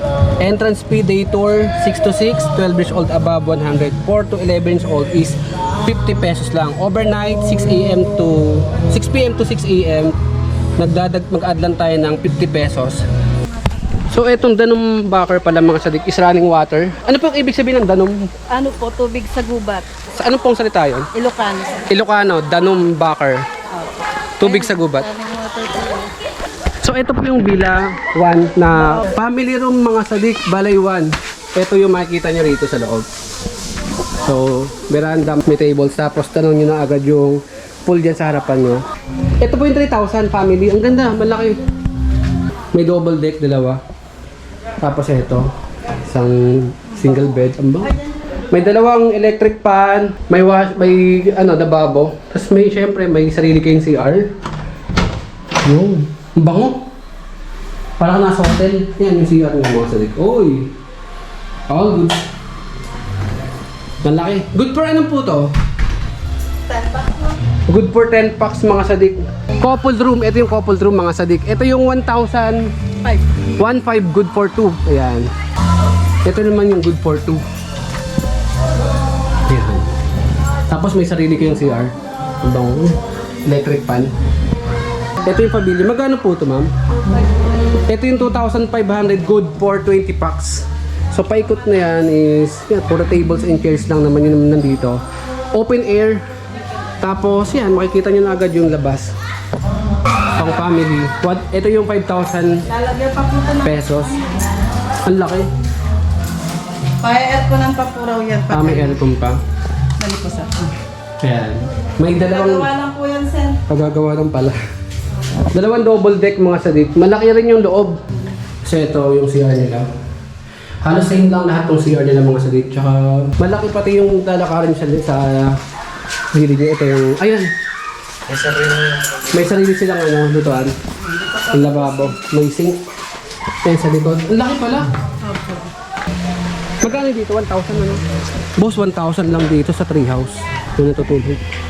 Entrance fee day tour 6 to 6, 12 years old above 100, 4 to 11 years old is 50 pesos lang. Overnight 6 a.m. to 6 p.m. to 6 a.m. Nagdadag mag-add lang tayo ng 50 pesos. So etong Danum Baker pala mga sadik is running water. Ano pong ibig sabihin ng Danum? Ano po, tubig sa gubat. Sa anong pong salita yun? Ilocano. Ilocano, Danum Baker. Tubig sa gubat. Running water po. So ito po yung Villa 1 na family room mga sadik, balay 1. Ito yung makikita nyo rito sa loob. So, veranda, may tables, tapos tanong nyo na agad yung pool dyan sa harapan nyo. Ito po yung 3,000 family. Ang ganda, malaki. May double deck, dalawa. Tapos ito, isang single bed. Ang? May dalawang electric pan, may wash, may ano, dababo. Tapos may syempre may sarili kayong CR. Yun. Ang bango. Parang nasa hotel. Yan yung CR ng mga sadik. Oy. All good. Malaki. Good for anong po to? Good for 10 packs mga sadik. Couple room. Ito yung couple room mga sadik. Ito yung 1,000. 1,500 good for 2. Ayan. Ito naman yung good for 2. Ayan. Tapos may sarili kayong CR. Ang bango. Electric pan. Ito yung pabili. Magkano po ito, ma'am? Ito yung 2,500 good for 20 packs. So, paikot na yan is, yan, puro tables and chairs lang naman yun naman nandito. Open air. Tapos, yan, makikita nyo na agad yung labas. Pang family. What, ito yung 5,000 Lalagyan pa po ito ng... pesos. Ang laki. Pa-air ko ng papuraw yan. Ah, may aircon pa. Dali po sa... Ayan. May dalawang lang po yan, Sen. pagagawa ng pala. Dalawang double deck mga sadik. Malaki rin yung loob. Kasi ito yung CR nila. Halos same lang lahat ng CR nila mga sadik. Tsaka malaki pati yung lalakarin siya sa gilid niya. Ito yung, ayun. May sarili silang ano, lutuan. Ang lababo. May sink. Yan sa likod. Ang laki pala. Magkano dito? 1,000 ano? Boss, 1,000 lang dito sa treehouse. Kung natutulog.